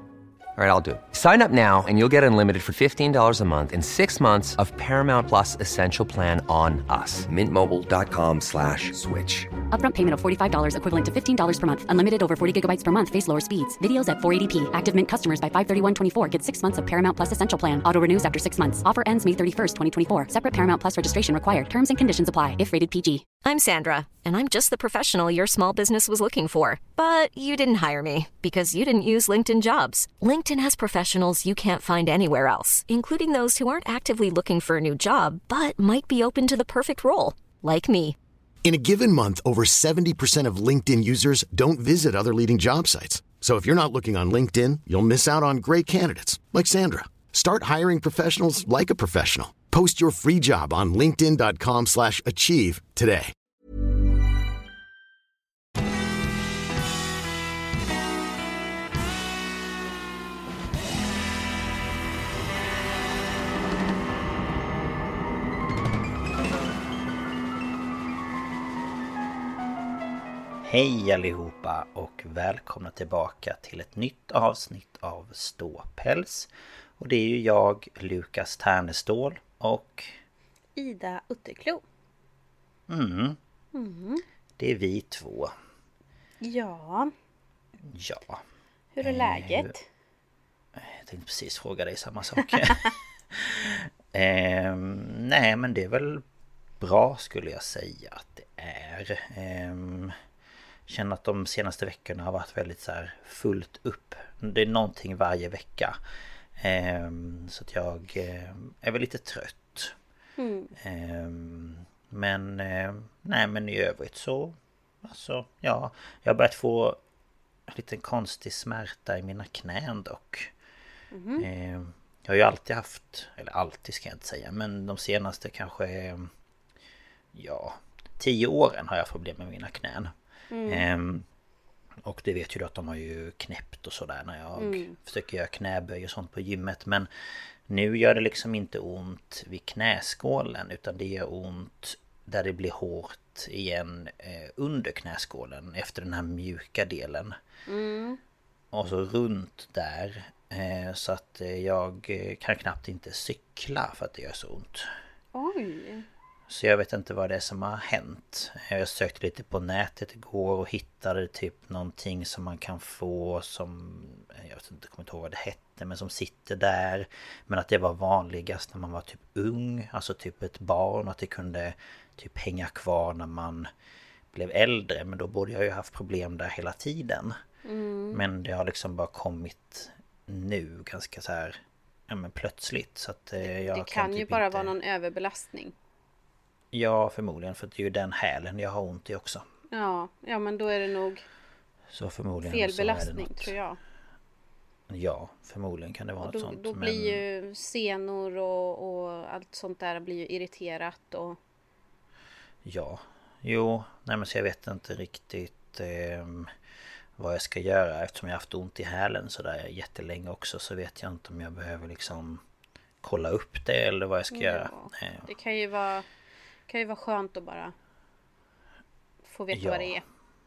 All right, I'll do it. Sign up now and you'll get unlimited for $15 a month in six months of Paramount Plus Essential Plan on us. Mintmobile.com slash switch. Upfront payment of $45 equivalent to $15 per month. Unlimited over 40 gigabytes per month. Face lower speeds. Videos at 480p. Active Mint customers by 531.24 get six months of Paramount Plus Essential Plan. Auto renews after six months. Offer ends May 31st, 2024. Separate Paramount Plus registration required. Terms and conditions apply if rated PG. I'm Sandra, and I'm just the professional your small business was looking for. But you didn't hire me because you didn't use LinkedIn jobs. LinkedIn has professionals you can't find anywhere else, including those who aren't actively looking for a new job but might be open to the perfect role, like me. In a given month, over 70% of LinkedIn users don't visit other leading job sites. So if you're not looking on LinkedIn, you'll miss out on great candidates like Sandra. Start hiring professionals like a professional. Post your free job on linkedin.com slash achieve today. Hej allihopa och välkomna tillbaka till ett nytt avsnitt av Ståpäls. Och det är ju jag, Lukas Ternestål och... Ida Utterklo. Mm, Mm. det är vi två. Ja, Ja, hur är Eh, läget? jag tänkte precis fråga dig samma sak. Ehm, nej men det är väl bra skulle jag säga att det är. Ehm, känner att de senaste veckorna har varit väldigt så här fullt upp. Det är någonting varje vecka. Ehm, så att jag eh, är väl lite trött. Mm. Ehm, men eh, nej men i övrigt så Alltså ja Jag har börjat få En liten konstig smärta i mina knän dock. Ehm, Jag har ju alltid haft Eller alltid ska jag inte säga men de senaste kanske Ja Tio åren har jag problem med mina knän Mm. Och det vet ju du att de har ju knäppt och sådär när jag Mm. försöker göra knäböj och sånt på gymmet Men nu gör det liksom inte ont vid knäskålen utan det gör ont där det blir hårt igen eh, under knäskålen efter den här mjuka delen. Mm. Och så runt där. Eh, så att eh, jag eh, kan knappt inte cykla för att det gör så ont. Oj. Så jag vet inte vad det är som har hänt. Jag sökte lite på nätet igår och hittade typ någonting som man kan få som... Jag vet inte, kommer inte ihåg vad det hette men som sitter där. Men att det var vanligast när man var typ ung, alltså typ ett barn. Att det kunde typ hänga kvar när man blev äldre. Men då borde jag ju haft problem där hela tiden. Mm. Men det har liksom bara kommit nu ganska så här... Ja men plötsligt så att eh, jag Det kan ju typ bara inte... vara någon överbelastning. Ja, förmodligen. För det är ju den hälen jag har ont i också. Ja, ja men då är det nog Så förmodligen fel belastning något. tror jag. Ja, förmodligen kan det vara Och något då, sånt. då men... blir ju senor och, och allt sånt där blir ju irriterat och Ja, jo, nej men så jag vet inte riktigt ehm, vad jag ska göra eftersom jag haft ont i hälen sådär jättelänge också så vet jag inte om jag behöver liksom kolla upp det eller vad jag ska göra. Ja, Eh, det kan ju vara kan ju vara skönt att bara få veta vad det Ja. är.